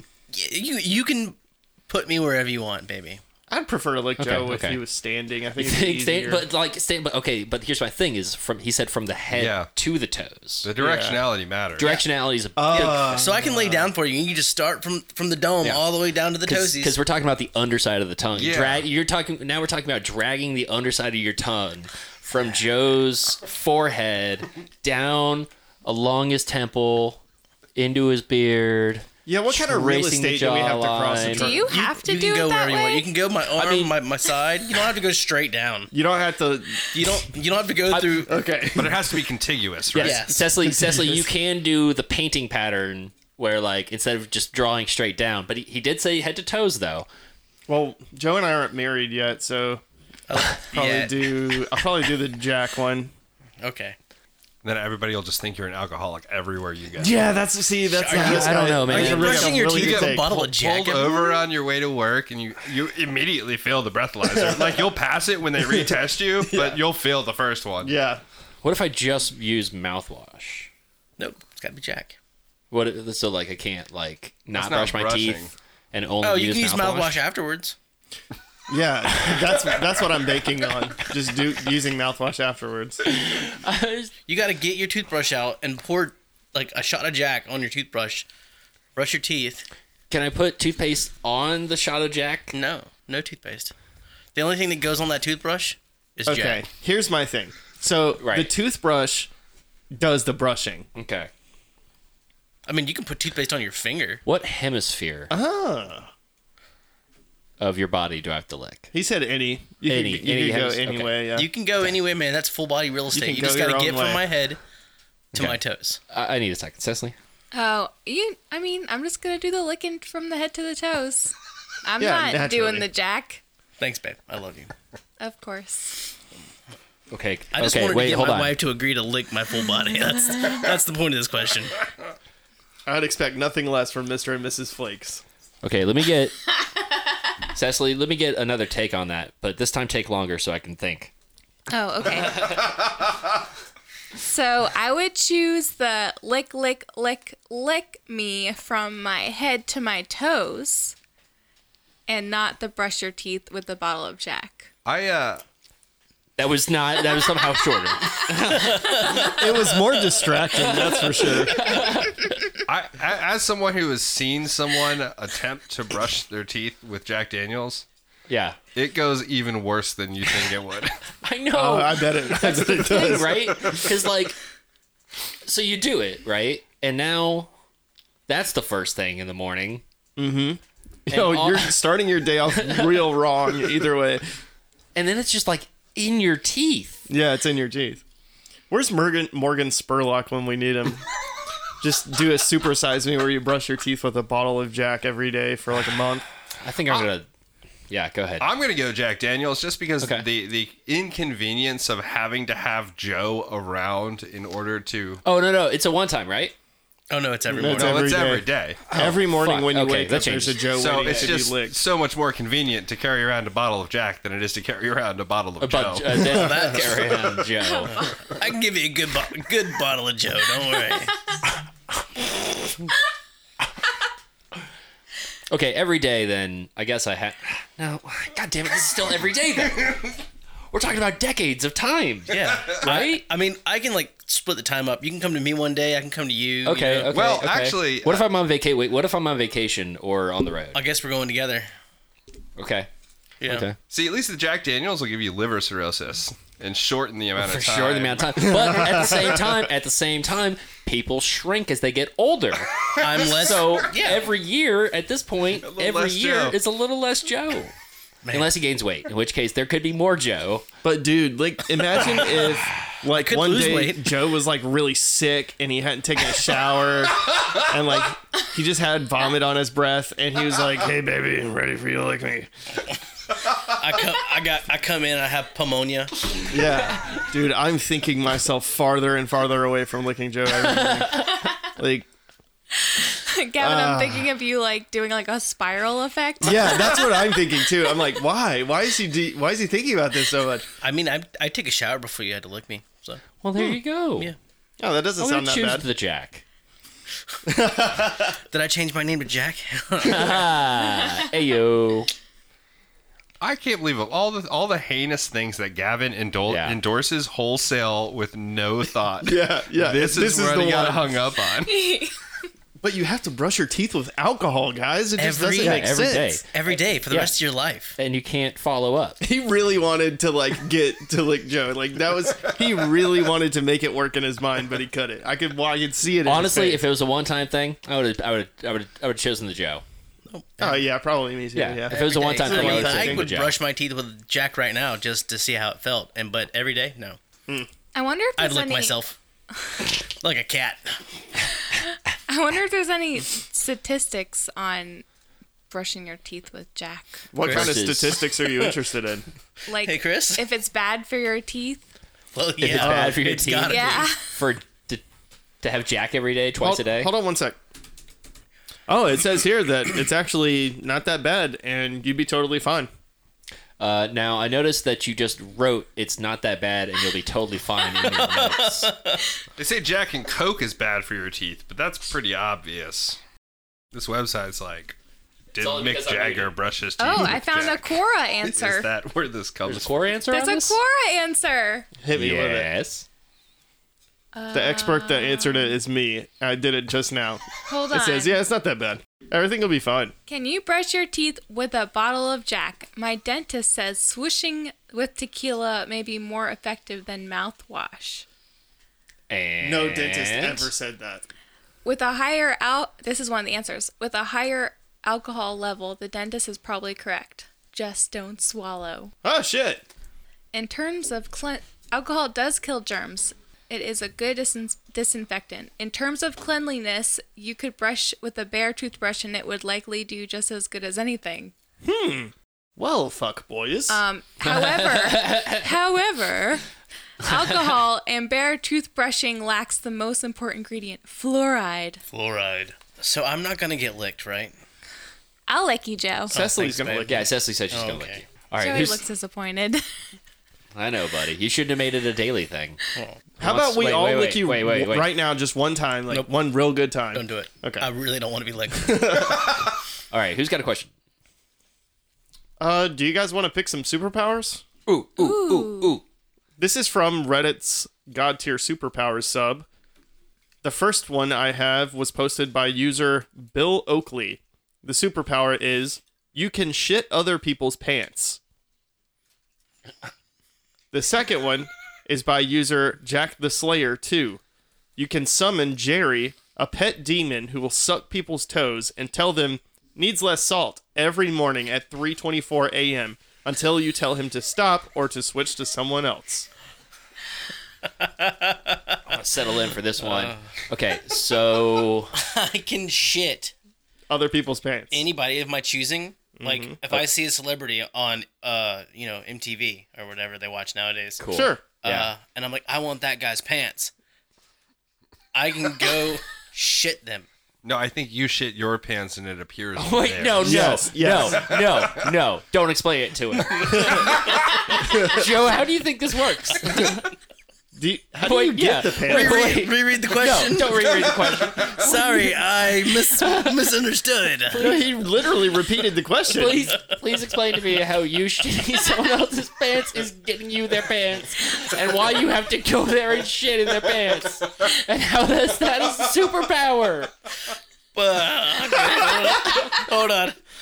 you you can put me wherever you want, baby. I'd prefer to lick Okay, Joe if okay. he was standing. I think it'd be Sta- easier. but like, sta- but okay. But here's my thing: is from he said from the head Yeah. to the toes. The directionality matters. Directionality is a so I can lay down for you. You can just start from from the dome Yeah. all the way down to the toesies. because we're talking about the underside of the tongue. Yeah. Drag, you're talking now. We're talking about dragging the underside of your tongue from Joe's forehead down along his temple into his beard. yeah, what kind of real tracing the estate do we have to cross? jawline. The do you have to you do can go it that wherever you way? want. You can go my arm, mean- my, my side. You don't have to go straight down. you don't have to. You don't you don't have to go through. Okay. but it has to be contiguous, right? Yes, Yes. Cecily, Cecily, you can do the painting pattern where like instead of just drawing straight down. But he, he did say head to toes though. Well, Joe and I aren't married yet, so probably Yeah. do. I'll probably do the Jack one. Okay. Then everybody will just think you're an alcoholic everywhere you go. Yeah, that's see. That's I don't know, man. I Are you can really- brushing your really teeth good with a take. bottle of Jack? Pulled over on your way to work, and you you immediately fail the breathalyzer. like you'll pass it when they retest you, but you'll fail the first one. Yeah. What if I just use mouthwash? Nope. It's got to be Jack. What? So like I can't like not not brush my brushing. teeth and only Oh, you use, can use mouthwash. mouthwash afterwards. Yeah, that's that's what I'm banking on. Just do using mouthwash afterwards. You got to get your toothbrush out and pour like a shot of Jack on your toothbrush. Brush your teeth. Can I put toothpaste on the Shadow Jack? No, no toothpaste. The only thing that goes on that toothbrush is Okay, Jack. here's my thing. So the Right. toothbrush does the brushing. Okay. I mean, you can put toothpaste on your finger. What hemisphere Uh-huh. of your body do I have to lick? He said any. You Any, Could, you any could go has- okay. anyway. Yeah. You can go anyway, man. That's full body real estate. can You, just go got your to own get way. from my head to Okay. my toes. I, I need a second, Cecily. Oh, you. I mean, I'm just gonna do the licking from the head to the toes. I'm Yeah, not naturally. doing the jack, Thanks, babe. I love you. of course. Okay. I just okay. wanted to Wait. get Hold my on. wife to agree to lick my full body. That's that's the point of this question. I would expect nothing less from Mr. and Mrs. Flakes. Okay. Let me get Cecily. Let me get another take on that, but this time take longer so I can think. Oh, okay. so I would choose the lick, lick, lick, lick me from my head to my toes, and not the brush your teeth with the bottle of Jack. I uh, That was not. That was somehow shorter. It was more distracting, that's for sure. I a- as someone who has seen someone attempt to brush their teeth with Jack Daniels, Yeah. it goes even worse than you think it would. I know. Oh, I bet it. I bet it does. right? Because like, so you do it right, and now that's the first thing in the morning. No, all- you're starting your day off real wrong either way. and then it's just like in your teeth. Yeah, it's in your teeth. Where's Morgan Morgan Spurlock when we need him? Just do a supersize me where you brush your teeth with a bottle of Jack every day for like a month. I think I'm gonna. Yeah, go ahead. I'm gonna go Jack Daniels just because Okay. the the inconvenience of having to have Joe around in order to. oh no, no, it's a one time, right? Oh no, it's every No, it's morning. No, every it's day. every day. every morning fuck. when you Okay, wake that up, there's a changes. Joe So waiting it's to be just licked. so much more convenient to carry around a bottle of Jack than it is to carry around a bottle of About Joe. uh, that carry on, Joe. I can give you a good bo- good bottle of Joe. Don't worry. Okay, every day then. I guess I had. No, god damn it, this is still every day then. We're talking about decades of time. Yeah. Right? I mean, I can like split the time up. You can come to me one day. I can come to you. you Okay. know. okay, Well, okay. actually, what if I'm on vacation? Wait, what if I'm on vacation or on the road? I guess we're going together. Okay. Yeah. Okay. See, at least the Jack Daniels will give you liver cirrhosis and shorten the amount for of time. sure the amount of time. But at the same time, at the same time, people shrink as they get older. I'm less. So yeah. every year at this point, little every less year Joe. is a little less Joe. Man. Unless he gains weight, in which case there could be more Joe. But dude, like imagine if like could one lose day weight. Joe was like really sick and he hadn't taken a shower and like he just had vomit on his breath and he was like, "Hey baby, I'm ready for you to lick me." I come, I got, I come in, I have pneumonia. Yeah. Dude, I'm thinking myself farther and farther away from licking Joe every day. like, Gavin, Ah. I'm thinking of you like doing like a spiral effect. yeah, that's what I'm thinking too. I'm like, why? Why is he? De- why is he thinking about this so much? I mean, I I take a shower before you had to lick me. So Well, there you go. Yeah. Oh, that doesn't I'm sound gonna that choose bad. the Jack. did I change my name to Jack? Ayo. I can't believe of all the all the heinous things that Gavin indul- Yeah. endorses wholesale with no thought. Yeah, yeah. This, This is, is what the I got one. hung up on. but you have to brush your teeth with alcohol, guys. It just Every- doesn't Yeah, make every day. sense. Every day for the Yeah. rest of your life. And you can't follow up. He really wanted to like get to lick Joe. Like that was he really wanted to make it work in his mind, but he couldn't. I could, well, I could see it. Honestly, in his if it was a one-time thing, I would, I would, I would, I would chosen the Joe. face. oh yeah, probably me too. Yeah. Yeah, If it was a Every day. one-time So thing, I one-time would have thing. I chosen the would Jack. brush my teeth with Jack right now just to see how it felt, and but every day, no, I wonder if I'd there's lick any, myself like a cat. I wonder if there's any statistics on brushing your teeth with Jack. what kind of Versus- statistics are you interested in? Like, Hey, Chris? if it's bad for your teeth, Well, yeah, it's bad for your it's teeth. gotta be. yeah. for to, to have Jack every day, twice hold, a day. Hold on one sec. Oh, it says here that it's actually not that bad, and you'd be totally fine. Uh, now I noticed that you just wrote it's not that bad, and you'll be totally fine. in your notes. They say Jack and Coke is bad for your teeth, but that's pretty obvious. This website's like, did all Mick because I Jagger read it. brush his teeth? Oh, with I found Jack? a Quora Is answer. that where this comes There's a core answer. There's on a this? Quora answer. Hit me with it. Yes. The expert that answered it is me. I did it just now. Hold on. It says, yeah, it's not that bad. Everything will be fine. Can you brush your teeth with a bottle of Jack? My dentist says swishing with tequila may be more effective than mouthwash. And said that. With a higher out, this is one of the answers. With a higher alcohol level, the dentist is probably correct. Just don't swallow. Oh, shit. In terms of clean, alcohol does kill germs. It is a good dis- disinfectant. In terms of cleanliness, you could brush with a bare toothbrush and it would likely do just as good as anything. Well, fuck, boys. Uh, Um, however, however, alcohol and bare toothbrushing lacks the most important ingredient, fluoride. Fluoride. So I'm not gonna get licked, right? I'll lick you, Joe. Cecily's going to lick Yeah, Cecily said she's gonna Okay. lick you. All right, Joey who's- looks disappointed. I know, buddy. You shouldn't have made it a daily thing. How about we Wait, all wait, lick wait, you wait, wait, wait. right now just one time, like one real good time? Don't do it. Okay. Um, I really don't want to be licked. All right, who's got a question? Uh, do you guys want to pick some superpowers? Ooh, ooh, ooh, ooh. This is from Reddit's God tier superpowers sub. The first one I have was posted by user Bill Oakley. The superpower is you can shit other people's pants. The second one is by user Jack the Slayer 2. You can summon Jerry, a pet demon who will suck people's toes and tell them needs less salt every morning at 3:24 a.m. until you tell him to stop or to switch to someone else. Let's settle in for this one. Okay, so I can shit other people's pants. anybody of my choosing. Mm-hmm. Like if I see a celebrity on, uh, you know, MTV or whatever they watch nowadays. cool. Sure. Yeah. Uh, and I'm like, I want that guy's pants. I can go shit them. No, I think you shit your pants and it appears. Wait, there. no, no, Yes, yes. no, no, no. Don't explain it to him. Joe, how do you think this works? Do you, how Wait, do you get yeah. the pants? Wait, Reread, reread the No, question. don't reread the question. Sorry, I mis- misunderstood. he literally repeated the question. Please, please explain to me how you shitting someone else's pants is getting you their pants, and why you have to go there and shit in their pants, and how that's that is a superpower. Uh, okay, hold on. Hold on.